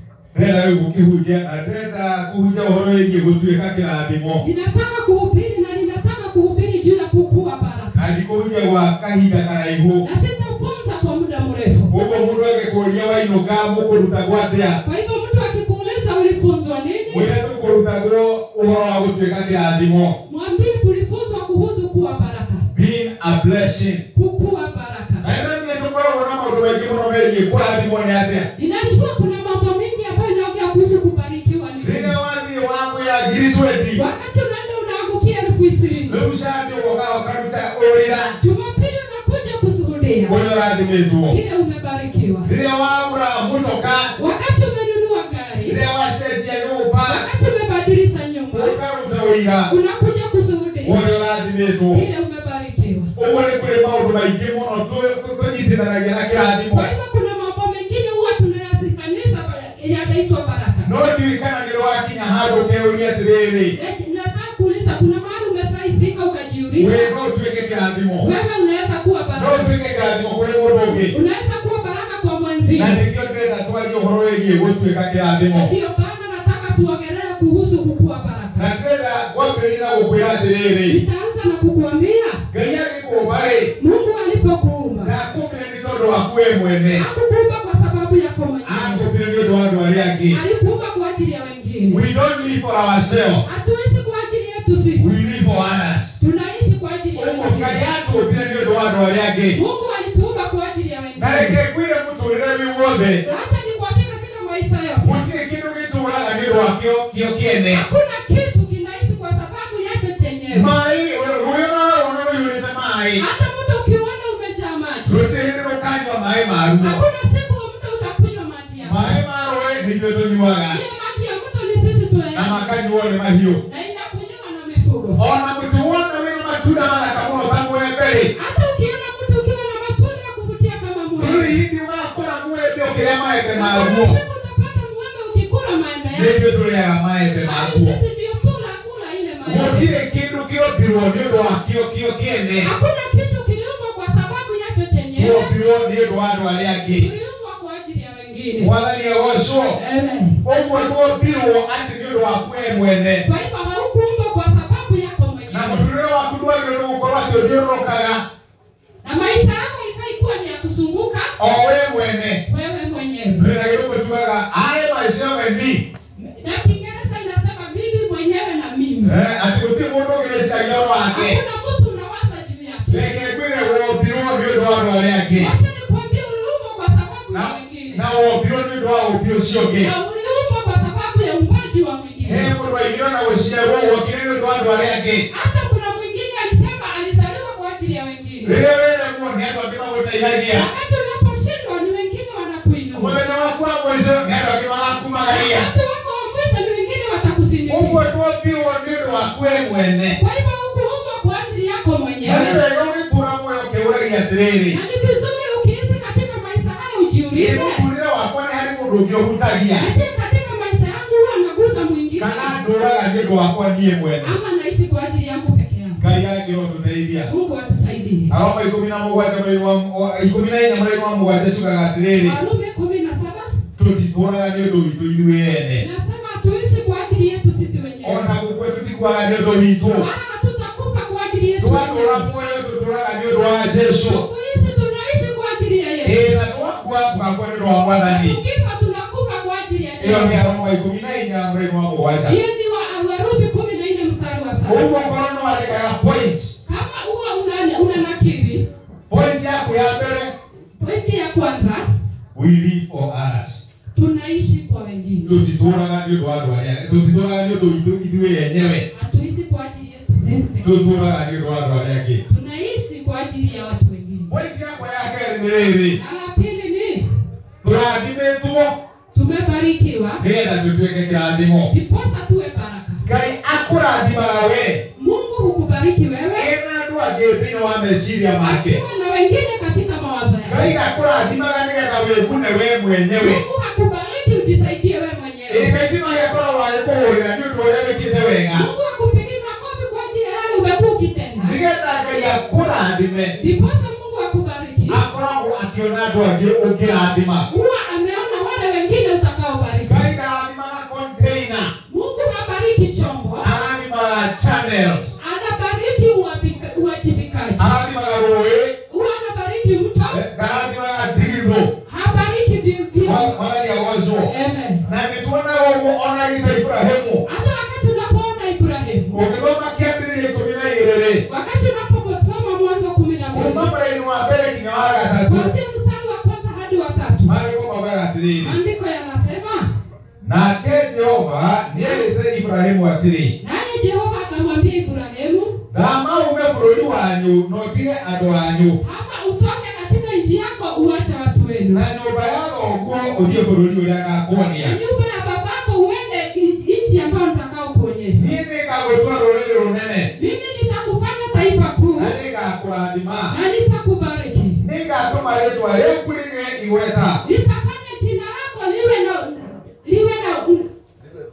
ndĩrenda rĩu gũkĩhunjia na ndĩrenda kũhunjia ũhoro wĩgiĩ gũtuĩka kĩrathimo Ninataka kuhubiri na ninataka kuhubiri juu ya kukua baraka, angikuja gwa kahinda karaihu na sitafunza kwa muda mrefu. ũguo mũndũ angĩkũria wainũka mũkũrutagwo atĩa Kwa hivyo mtu akikuuliza ulifunzwa nini, mwĩre tũkũrutagwo ũhoro wa gũtuĩka kĩrathimo mwambie tulifunzwa kuhusu kuwa baraka, being a blessing kukua na baraka. ĩno nĩ tũkoragwo na maũndũ maingĩ mũno megiĩ kũrathimwo nĩ atĩa Ninajua kuna mambo mengi ambayo inaongea kuhusu kubarikiwa ni nini. rĩrĩa wathiĩ wagwĩra ngiri twendi Wakati unaenda unaangukia elfu ishirini, rĩu cathi ũgoka ũkaruta ũrĩra Jumapili unakuja kushuhudia ũrĩa ũrathimĩtwo vile umebarikiwa. rĩrĩa wagũra mũnoka Wakati umenunua gari, rĩrĩa wacenjia nyũmba wakati umebadilisha nyumba, ũkaruta ũira unakuja kushuhudia ũrĩa ũrathimĩtwo vile umebarikiwa. ũguo nĩ kũrĩ maũndũ maingĩ mũno tũ- tũ- tũnyitithanagia na kĩrathimo Kwa hivyo kuna mambo mengine huwa tunayasikanisha ba- yataitwa baraka. no ndiũĩ kana nĩ rwakinya handũ ũkeũria atĩrĩrĩ Eti, Nataka kuuliza, kuna mahali umeshaifika we ukajiuliza no ũtuĩke kĩrathimo wewe unaweza kuwa no baraka, ũtuĩke kĩrathimo kũrĩ mũndũ ũngĩ unaweza kuwa baraka kwa mwenzio. na nĩkĩo ndĩrenda twarie ũhoro wĩgiĩ gũtuĩka kĩrathimo Ndiyo maana nataka tuongelee kuhusu kukua na baraka. ndĩrenda kwambĩrĩria na gũkwĩra atĩrĩrĩ Nitaanza na kukuambia ngai agĩkũũmbarĩ Mungu alipokuumba na akũmbire nĩ tondũ waku we mwene hakukuumba kwa sababu yako mwenyewe, akũmbire nĩ ũndũ wa andũ arĩa angĩ alikuumba kwa ajili ya we wengine. don't live for ourselves Hatuishi kwa ajili yetu we Oh sisi, live for others tunaishi kwa ajili ya ũguo ngai wengine. atũmbire nĩ ũndũ wa andũ arĩa angĩ Mungu alituumba kwa ajili ya na wengine. reke ngwĩre mũtũrĩre wĩ wothe Acha nikwambie katika maisha yote, gũtirĩ kĩndũ gĩtũũraga nĩ ũndũ wa kĩo kĩo kĩene hakuna kitu kinaishi kwa sababu yacho chenyewe. maĩ rũĩ ona rũona rũiyũrĩte maĩ Hata mtu ukiuona umejaa maji, rũtirĩ hĩndĩ rũkanyua maĩ maruo hakuna siku mtu utakunywa maji yako. maĩ ma rũĩ nĩ ithuĩ tũnyuaga Ile maji ya mtu ni sisi na tuyanywa makanyuo nĩ mahiũ na inakunywa na mifugo. ona mũtiwona wĩna matunda mathaka mũno ta mwemberĩ Hata ukiona mtu ukiwa na matunda ya kuvutia kama rũrĩ mwembe, hindi ũgakũra mwembe ũkĩrĩa maembe maguo hakuna siku utapata mwembe ukikula maembe nĩ yako. ithuĩ tũrĩaga maembe Bali maguo sisi ndio tunakula ile maembe. gũtirĩ kĩndũ kĩombirwo nĩ ũndũ wa kĩo kĩo kĩene Hakuna kitu kiliumbwa kwa sababu yacho chenyewe, kĩombirwo nĩ ũndũ wa andũ arĩa angĩ kiliumbwa kwa ajili ya wengine. mwathani agocwo Amen. ũguo ndwombirwo atĩ nĩ ũndũ waku we mwene kwa hivyo haukuumbwa kwa sababu yako mwenyewe na mũtũrĩre waku ndwagĩrĩirwo gũkorwo atĩ ũthiũrũrũkaga na maisha yako ikaikuwa ni ya kuzunguka o we mwene wewe mwenyewe ndĩna gĩrũgũ tugaga arĩ maica we mi na kiingereza inasema mimi mwenyewe na mimi Eh, atĩ gũtirĩ mũndũ ũgĩrĩcagia wake hakuna mtu unawaza juu yake reke ngwĩre wombirwo nĩ ũndũ wa andũ arĩa angĩ wacha nikwambie uliumbwa kwa sababu ya Na- wengine na wombirwo nĩ ũndũ wa ũmbi ũcio ũngĩ na uliumbwa kwa sababu ya umbaji wa he mwingine mũndũ waingĩra na gũciarwo wokire nĩ ũndũ wa andũ arĩa angĩ hata kuna mwingine alisema alizaliwa kwa ajili ya wengine rĩrĩa wĩremwo nĩ andũ angĩ magũteithagia wakati unaposhindwa ni wengine wanakuinua mũthenya waku wa mũico nĩ andũ angĩ magakumagaria wakati wako wa mwisho ni wengine watakusindikiza ũguo twombirwo nĩ ũndũ waku we mwene kwa hivyo hukuumbwa kwa ajili yako na nĩ mwenyewe wega ũgĩkũra muoyo ũkĩũragia atĩrĩrĩ na ni vizuri ukiishi katika maisha haya ujiulize mũtũrĩre wakwa nĩ harĩ mũndũ ũngĩ ũhutagia aje katika maisha yangu huwa naguza mwingine kana ndũraga nĩ ũndũ wakwa niĩ mwene ama naishi kwa ajili yangu peke yangu ngai angĩrotũteithia mungu atusaidie aroma ikũmi na mũgwanja mweri wa mũ- wa- ikũmi na inya mweri wa mũgwanja cugaga atĩrĩrĩ warumi kumi na saba tũtitũraga nĩ ũndũ witũ ithuĩ ene inasema tuishi kwa ajili yetu sisi wenyewe ona gũkue tũtikuaga nĩ ũndũ witũ wala hatutakufa kwa ajili yetu twatũra wenyewe. muoyo tũtũraga nĩ ũndũ wa jesu tuishi tunaishi kwa ajili ya yesu ĩĩ na twakua tũgakua nĩ ũndũ wa mwathani tukifa tunakufa kwa ajili ya ĩyo nĩ yesu aroma ikũmi na inya mweri wa mũgwanja hiyo ni wa- warumi kumi na nne mstari wa saba ũguo korwo nĩ wandĩkaga point kama huwa una- una nakiri point yaku ya mbere pointi ya kwanza we live for others tunaishi kwa wengine tũtitũraga nĩ ũndũ wa andũ arĩa tũtitũraga nĩ ũndũ witũ ithuĩ enyewe hatuishi kwa ajili yetu sisi pekee. tũtũraga nĩ ũndũ wa andũ arĩa angĩ tunaishi kwa ajili ya watu wengine point yakwa ya kerĩ nĩ rĩrĩ na la pili ni tũrathimĩtwo tumebarikiwa nĩgetha tũtuĩke kĩrathimo ndiposa tuwe baraka ngai akũrathimaga we mungu hukubariki wewe ena andũ angĩ thĩinĩ wa meciria make akiwa na wengine katika mawazo ngai yako akũrathimaga nĩgetha wĩgune we mwenyewe mungu hakubariki ujisaidie wewe mwenyewe ĩgaitima gĩakoragwo arĩ kũhũrĩra nĩ ũndũ ũrĩa wĩkĩte wega mungu akupigi makofi kwa ajili ya yale umekuwa ukitenda nĩgetha ngai akũrathime ndiposa mungu akubariki akoragwo akĩona andũ angĩ ũngĩrathima huwa ameona wale wengine utakaobariki ngai ndarathimaga container mungu habariki chombo arathimaga channels anabariki uwabika- uwajibikaji arathimaga rũĩ huwa anabariki mto ndarathimaga ndigithũ habariki vi- vi- magaria gwacwo Amen. na nĩtuonaga ũguo ona gita iburahĩmu hata wakati unapoona ibrahimu ũngĩthoma kĩambĩrĩria ikũmi na igĩrĩ wakati unaposoma mwanzo kumi na mbili kuma mũraini wa mbere nginya wa gatatũ kwanzia mstari wa kwanza hadi wa tatu marĩko maugaga atĩrĩrĩ maandiko yanasema nake jehova nĩerĩte iburahĩmu atĩrĩ naye jehova akamwambia ibrahimu thama ume bũrũri wanyu na ũtige andũ wanyu kama utoke katika nchi yako uache watu wenu na nyũmba ya thoguo ũthiĩ bũrũri ũrĩa agakuonia na nyumba ya babako uende i- nchi ambayo nitakao kuonyesha niĩ nĩngagũtua rũrĩrĩ rũnene mimi nitakufanya taifa kuu na nĩngakũrathima na nitakubariki nĩngatũma rĩtwa rĩaku rĩgĩe igweta nitafanya jina lako liwe na liwe na